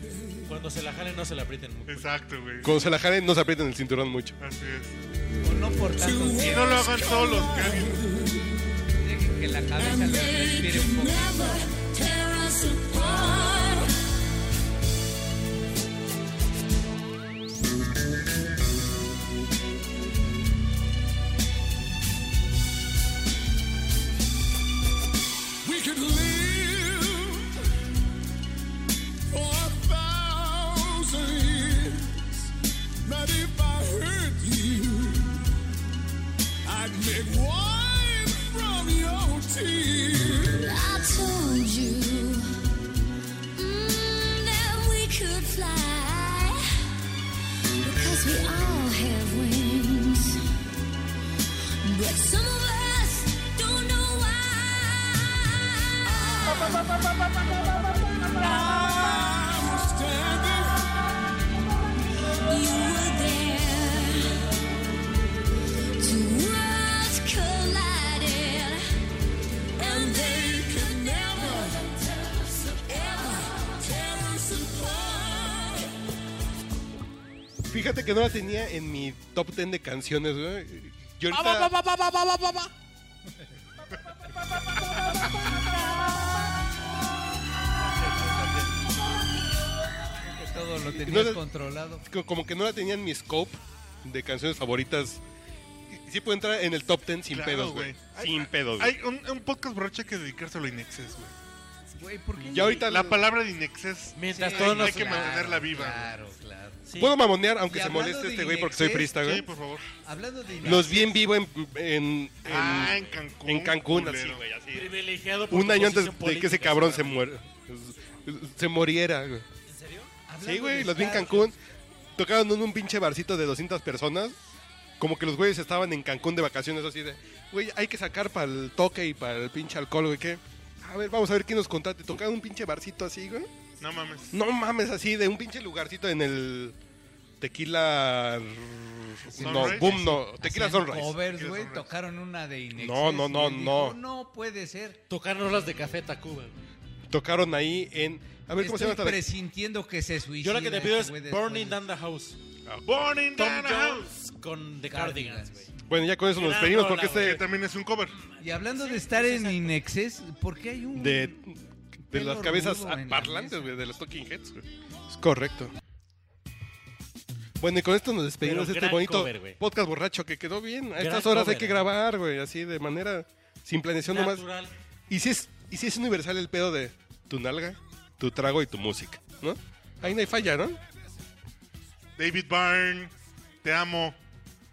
Cuando se la jalen, no se la aprieten mucho. Exacto, güey. Cuando se la jalen, no se aprieten el cinturón mucho. Así es. No por tanto Y tiempo, no lo hagan solos, que alguien- dejen que la cabeza le respire un poco. never tear us apart. We could live for a thousand years. Not if I hurt you. I'd make wine from your tears. I told you mm, that we could fly because we all have wings, but some of us don't know why. I'm standing You were there, two worlds collided, and they could never, ever tear us apart. Fíjate que no la tenía en mi top 10 de canciones, güey. Yo ahorita- Que todo lo No tenías le- controlado. co- como que no la tenía en mi scope de canciones favoritas. Y- Sí puedo entrar en el top 10 sin Claro, pedos, güey. Hay- Sin pedos. güey. Hay un, un podcast borracho hay que dedicárselo a Inexes, güey. Güey, ¿por qué? Ya ahorita La la- palabra de Inexes. Mientras hay- todos hay nos... que mantenerla viva. Claro, claro. Sí. Puedo mamonear, aunque Y se hablando moleste de este güey porque soy Inexes, frista, güey. Sí, por favor. Hablando de Los vi en vivo en, en, en- Ah, en Cancún. en Cancún, culero. así, güey, así. Privilegiado por Un tu año antes posición de que ese política, cabrón se señora. muera. Se moriera, güey. hablando Sí, güey, de los vi en Star- Cancún. Tocaron en un pinche barcito de 200 personas. Como que los güeyes estaban en Cancún de vacaciones, así de, güey, hay que sacar para el toque y para el pinche alcohol, güey, ¿qué? A ver, vamos a ver quién nos contrata. Y Tocaron un pinche barcito así, güey. No mames. No mames, así, de un pinche lugarcito en el Tequila. No, Sunrise. boom, no, Tequila Hacían Sunrise. Covers, güey, Sunrise. tocaron una de Inexcess. No, no, y no, él no. dijo, No puede ser. Tocarnos las de Café Tacuba. güey. Tocaron ahí en. A ver, Pues, ¿cómo se Estoy llama esta de- presintiendo que se suicida. Yo lo que te pido es este güey después Burning de- Down the House. Ah, Burning Tom down the house. Jones con The Cardigans, güey. Bueno, ya con eso nos Gran despedimos rola, porque Que este. también es un cover. Y hablando de estar en Inexcess, ¿por qué hay un... De, de Pelo las cabezas rudo en la parlantes, mesa. güey, de los Talking Heads, güey. Es correcto. Bueno, y con esto nos despedimos Pero de este gran bonito cover, güey. podcast borracho que quedó bien. A Gran estas horas cover, hay que eh. grabar, güey, así de manera sin planeación nomás. Natural. Y si es, y si es universal el pedo de tu nalga, tu trago y tu música, ¿no? Ahí no hay falla, ¿no? David Byrne, te amo.